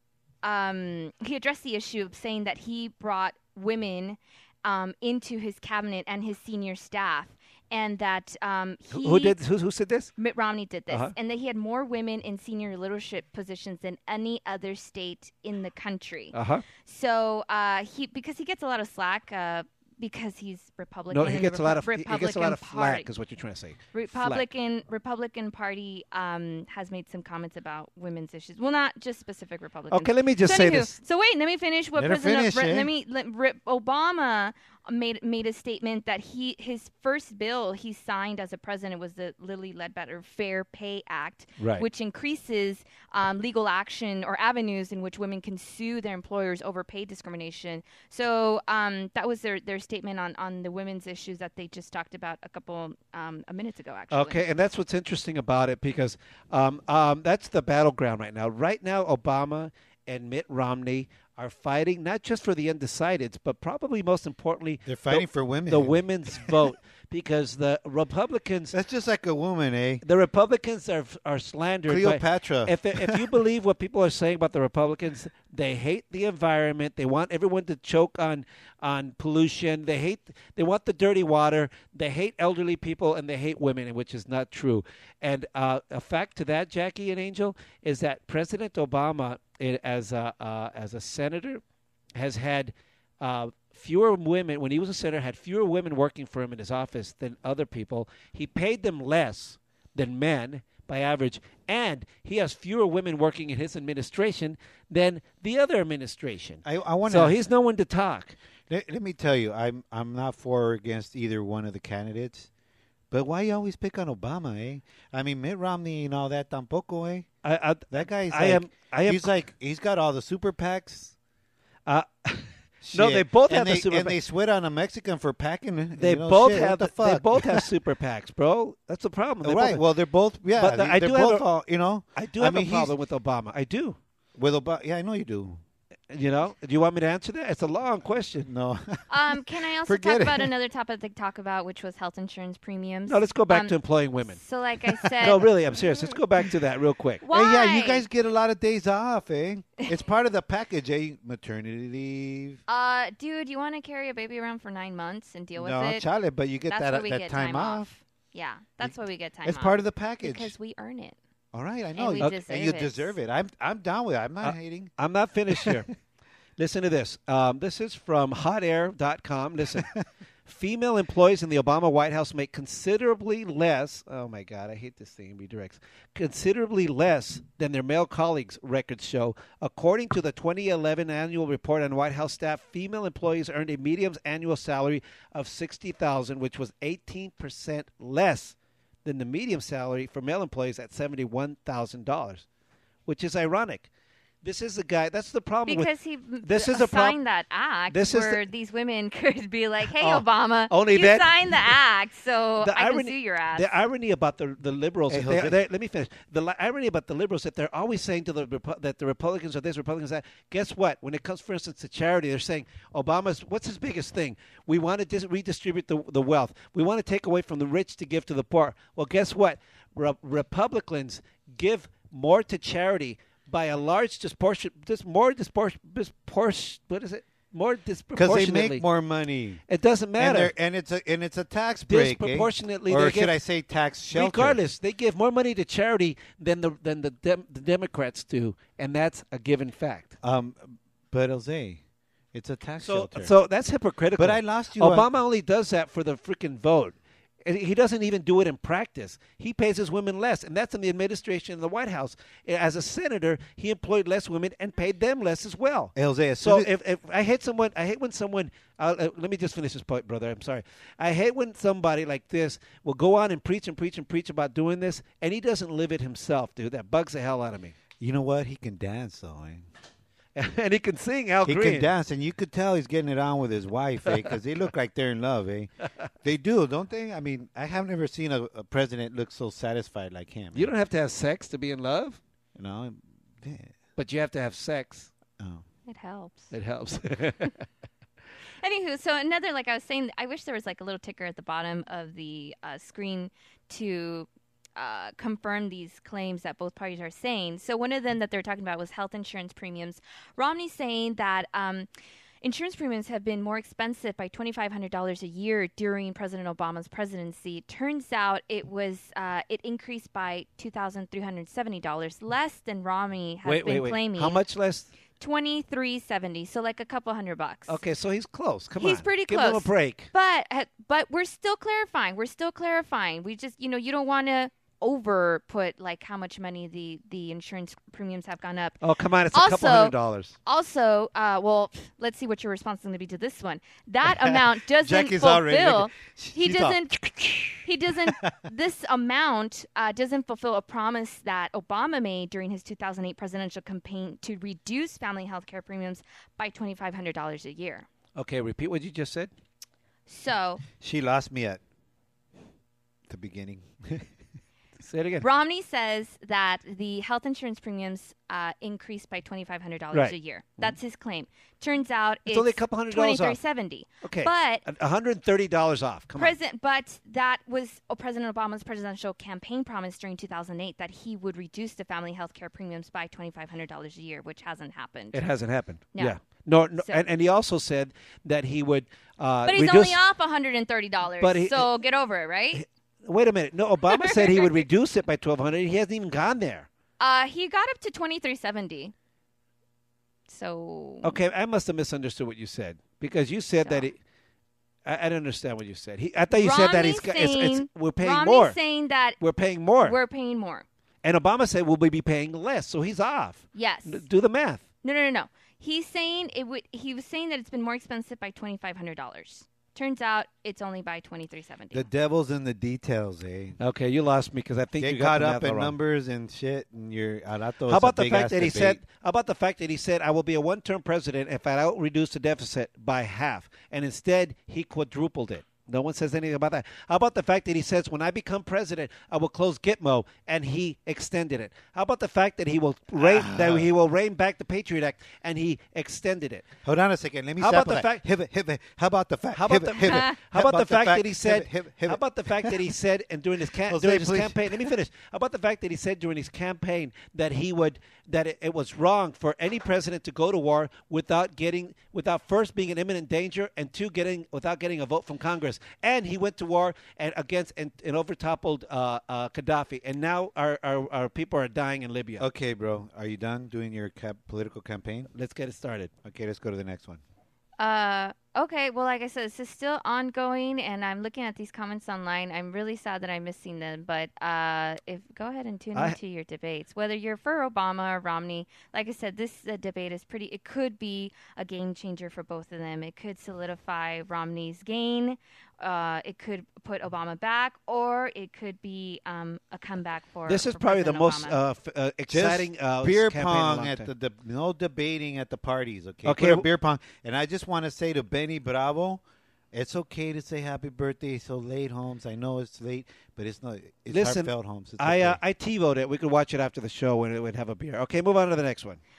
um, he addressed the issue of saying that he brought women um, into his cabinet and his senior staff. and that um, he Who did? Who, who said this? Mitt Romney did this, Uh-huh. and that he had more women in senior leadership positions than any other state in the country. Uh huh. So uh, he because he gets a lot of slack uh, because he's Republican. No, he and gets the a lot of Repu- he gets a Republican lot of Party- flack, is what you're trying to say. Flack. Republican Republican Party um, has made some comments about women's issues. Well, not just specific Republicans. Okay, let me just so say anywho- this. So wait, let me finish. What Let her President finish, Re- eh? let me let, Re- Obama made made a statement that he his first bill he signed as a president was the Lilly Ledbetter Fair Pay Act, Right. which increases um, legal action or avenues in which women can sue their employers over pay discrimination. So um, that was their, their statement on, on the women's issues that they just talked about a couple um, a minutes ago. Actually, Okay, and that's what's interesting about it because um, um, that's the battleground right now. Right now, Obama and Mitt Romney are fighting not just for the undecideds, but probably most importantly, They're fighting the, for women. the women's vote because the Republicans. That's just like a woman, eh? The Republicans are are slandered. by- Cleopatra. if if you believe what people are saying about the Republicans, they hate the environment. They want everyone to choke on on pollution. They hate they want the dirty water. They hate elderly people and they hate women, which is not true. And uh, a fact to that, Jackie and Angel, is that President Obama, i- as a uh, as a senator, has had uh, fewer women when he was a senator had fewer women working for him in his office than other people. He paid them less than men by average, and he has fewer women working in his administration than the other administration. I- I wanna- So he's no one to talk. Let, let me tell you, I'm I'm not for or against either one of the candidates, but why you always pick on Obama, eh? I mean, Mitt Romney and all that tampoco, eh? I, I, That guy's I like, am- I am- he's like he's got all the super PACs. Uh, No, they both and have the they, super and PAC. they sweat on a Mexican for packing. you they know, both shit, have what the they fuck? both have super PACs, bro. That's the problem. They both right. have- Well, they're both yeah. But the- I they're do have both a- all, you know. I do have mean, a he's- problem with Obama. I do. with Obama. Yeah, I know you do. You know? Do you want me to answer that? It's a long question. No, Um, can I also Forget talk it. about another topic to talk about, which was health insurance premiums? No, let's go back Um, to employing women. So, like I said, No, really, I'm serious. Let's go back to that real quick. Why? Hey, yeah, you guys get a lot of days off, eh? It's part of the package, eh? Maternity leave. Uh, dude, you want to carry a baby around for nine months and deal no, with it? Charlie, but you get that's that uh, where we that get time, off. Yeah, that's why we get time it's off. part of the package. because we earn it. All right, I know, we you- deserve you it. Uh, deserve it. I'm I'm down with it. I'm not hating. I'm not finished here. Listen to this. Um, this is from hotair.com. Listen, female employees in the Obama White House make considerably less. Oh my God, I hate this thing. Redirects. Considerably less than their male colleagues, records show. According to the 2011 annual report on White House staff, female employees earned a medium's annual salary of 60000 which was 18% less than the medium salary for male employees at $71,000, which is ironic. This is the guy. That's the problem. with- Because he this is a problem. signed that act This is where the- these women could be like, "Hey, Oh, Obama, only you that- signed the act, so I can sue your ass." The irony about the the liberals. Hey, if they- Jose. they- let me finish. The li- irony about the liberals that they're always saying to the Repu- that the Republicans are this, Republicans that. Guess what? When it comes, for instance, to charity, they're saying Obama's what's his biggest thing? We want to dis- redistribute the the wealth. We want to take away from the rich to give to the poor. Well, guess what? Re- Republicans give more to charity by a large disproportion, dis- more dispor- dispor- what is it? More Because disproportionately. they make more money. It doesn't And, matter. they're- and it's a and it's a tax break. eh? Disproportionately, or they should get- I say tax shelter? Regardless, they give more money to charity than the than the, dem- the Democrats do, and that's a given fact. Um, but Jose, it's a tax So, shelter. so that's hypocritical. But I lost you on- Obama only does that for the freaking vote. And He doesn't even do it in practice. He pays his women less, and that's in the administration in the White House. As a senator, he employed less women and paid them less as well. Hey, Jose, as so soon as- if, if I hate someone, I hate when someone. Uh, uh, let me just finish this point, brother. I'm sorry. I hate when somebody like this will go on and preach and preach and preach about doing this, and he doesn't live it himself, dude. That bugs the hell out of me. you know what? He can dance though. Eh? and he can sing Al He Green. can dance, and you could tell he's getting it on with his wife, eh? Because they look like they're in love, eh? They do, don't they? I mean, I have never seen a, a president look so satisfied like him. eh? You don't have to have sex to be in love, you know. Yeah. but you have to have sex. Oh. it helps. It helps. Anywho, so another like I was saying, I wish there was like a little ticker at the bottom of the uh, screen to uh, confirm these claims that both parties are saying. So one of them that they're talking about was health insurance premiums. Romney's saying that. Um, Insurance premiums have been more expensive by $2,500 a year during President Obama's presidency. Turns out it was uh, it increased by $2,370, less than Romney has wait, been wait, wait. claiming. How much less? 2370 so like a couple hundred bucks Okay, so he's close. Come on. he's pretty Give close him a break. but uh, but we're still clarifying we're still clarifying we just you know you don't want to over put like how much money the the insurance premiums have gone up Oh, come on. It's a couple Also- hundred dollars. also uh, well let's see what your response is going to be to this one that amount doesn't Jackie's already looking- fulfill he she's off. doesn't he doesn't this amount uh, doesn't fulfill a promise that obama made during his 2008 presidential campaign to reduce family health care premiums by $2500 a year Okay, repeat what you just said. so She lost me at the beginning. Say it again. romney says that the health insurance premiums uh, increased by $2500 Right. a year that's his claim turns out it's, only a couple hundred dollars off. 2370 Okay. but A- $130 off. Come on. President, but that was oh, President Obama's presidential campaign promise during 2008 that he would reduce the family health care premiums by $2,500 a year, which hasn't happened. It hasn't happened. No. Yeah. No, no So- and, and he also said that he would uh, but he's reduce. only off $130, But he- so get over it, right? Wait a minute. No, Obama said he would reduce it by 1200 He hasn't even gone there. Uh, he got up to 2370 So Okay, I must have misunderstood what you said because you said that Yeah. it. I, I don't understand what you said. He, I thought you said that Romney's he's got- it's, it's, saying- we're paying Romney's more. saying that we're paying more. we're paying more. and Obama said we'll be paying less, so he's off. Yes. N- Do the math. No, no, no, no. He's saying it would. He was saying that it's been more expensive by twenty five hundred dollars. Turns out it's only by twenty three seventy. the devil's in the details, eh? Okay, you lost me because I think Get you caught got the up math in wrong. numbers and shit, and you're. Arato How about the fact that he said? How about the fact that he said, "I will be a one-term president if I don't reduce the deficit by half," and instead he quadrupled it. No one says anything about that. How about the fact that he says, "When I become president, I will close Gitmo," and he extended it. How about the fact that he will rein, that he will rein back the Patriot Act, and he extended it? Hold on a second. Let me. How stop about the with fact- that. Hibba, hibba. How about the fact? How about hibba, the hibba, how about the fact that he hibba, said hibba, hibba. how about the fact that he said and during his cam- Jose, during his please. campaign let me finish how about the fact that he said during his campaign that he would that it, it was wrong for any president to go to war without getting without first being in imminent danger and two getting without getting a vote from Congress and he went to war and against and, and overtoppled uh, uh, Gaddafi and now our, our our people are dying in Libya. Okay, bro. Are you done doing your cap- political campaign? Let's get it started. Okay, let's go to the next one. Uh, okay. Well, like I said, this is still ongoing, and I'm looking at these comments online. I'm really sad that I'm missing them, but uh, if go ahead and tune I- into your debates, whether you're for Obama or Romney. Like I said, this uh, debate is pretty. It could be a game changer for both of them. It could solidify Romney's gain. Uh, it could put Obama back, or it could be um, a comeback for. This is for probably the President most Obama. uh, f- uh, Just exciting uh, beer campaign in a long pong at time. the, deb- no debating at the parties. Okay, Okay, Put a w- beer pong. And I just want to say to Benny Bravo, it's okay to say happy birthday so late, Holmes. I know it's late, but it's not. It's Listen, heartfelt, Holmes. It's I uh, okay. I TiVoed it. We could watch it after the show and it would have a beer. Okay, move on to the next one.